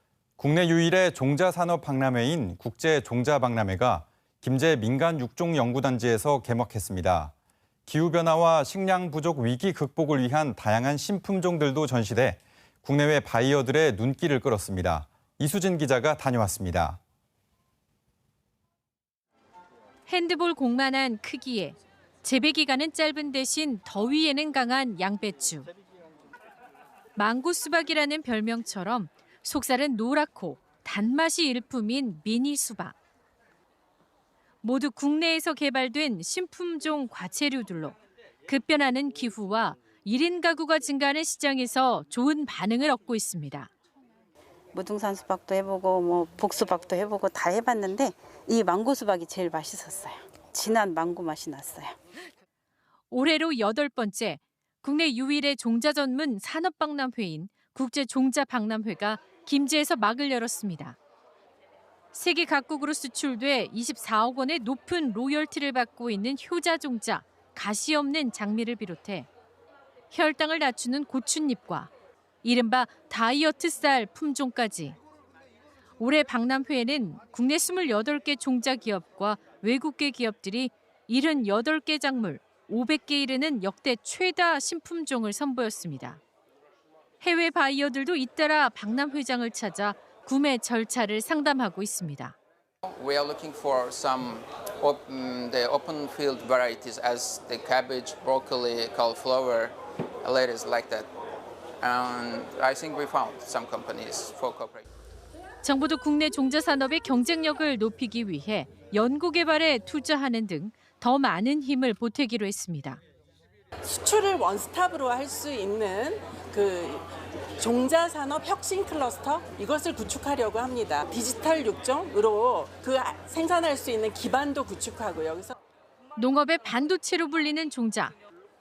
국내 유일의 종자산업 박람회인 국제 종자 박람회가 김제 민간 육종 연구단지에서 개막했습니다. 기후변화와 식량 부족 위기 극복을 위한 다양한 신품종들도 전시돼 국내외 바이어들의 눈길을 끌었습니다. 이수진 기자가 다녀왔습니다. 핸드볼 공만한 크기에 재배 기간은 짧은 대신 더위에는 강한 양배추. 망고 수박이라는 별명처럼 속살은 노랗고 단맛이 일품인 미니 수박. 모두 국내에서 개발된 신품종 과체류들로 급변하는 기후와 1인 가구가 증가하는 시장에서 좋은 반응을 얻고 있습니다. 무등산 수박도 해보고 뭐 복수박도 해보고 다 해봤는데 이 망고 수박이 제일 맛있었어요. 진한 망고 맛이 났어요. 올해로 여덟 번째 국내 유일의 종자 전문 산업박람회인 국제종자박람회가 김제에서 막을 열었습니다. 세계 각국으로 수출돼 24억 원의 높은 로열티를 받고 있는 효자 종자, 가시 없는 장미를 비롯해 혈당을 낮추는 고추잎과 이른바 다이어트 쌀 품종까지 올해 박람회에는 국내 28개 종자 기업과 외국계 기업들이 78개 작물, 500개 이르는 역대 최다 신품종을 선보였습니다. 해외 바이어들도 잇따라 박람회장을 찾아 구매 절차를 상담하고 있습니다. We are looking for some op- mm, the open field varieties as the cabbage, broccoli, cauliflower, lettuce like that. And I think we found some companies for cooperation. 정부도 국내 종자 산업의 경쟁력을 높이기 위해 연구 개발에 투자하는 등 더 많은 힘을 보태기로 했습니다. 수출을 원스톱으로 할 수 있는 그 종자 산업 혁신 클러스터 이것을 구축하려고 합니다. 디지털 육종으로 그 생산할 수 있는 기반도 구축하고요. 그래서 농업의 반도체로 불리는 종자.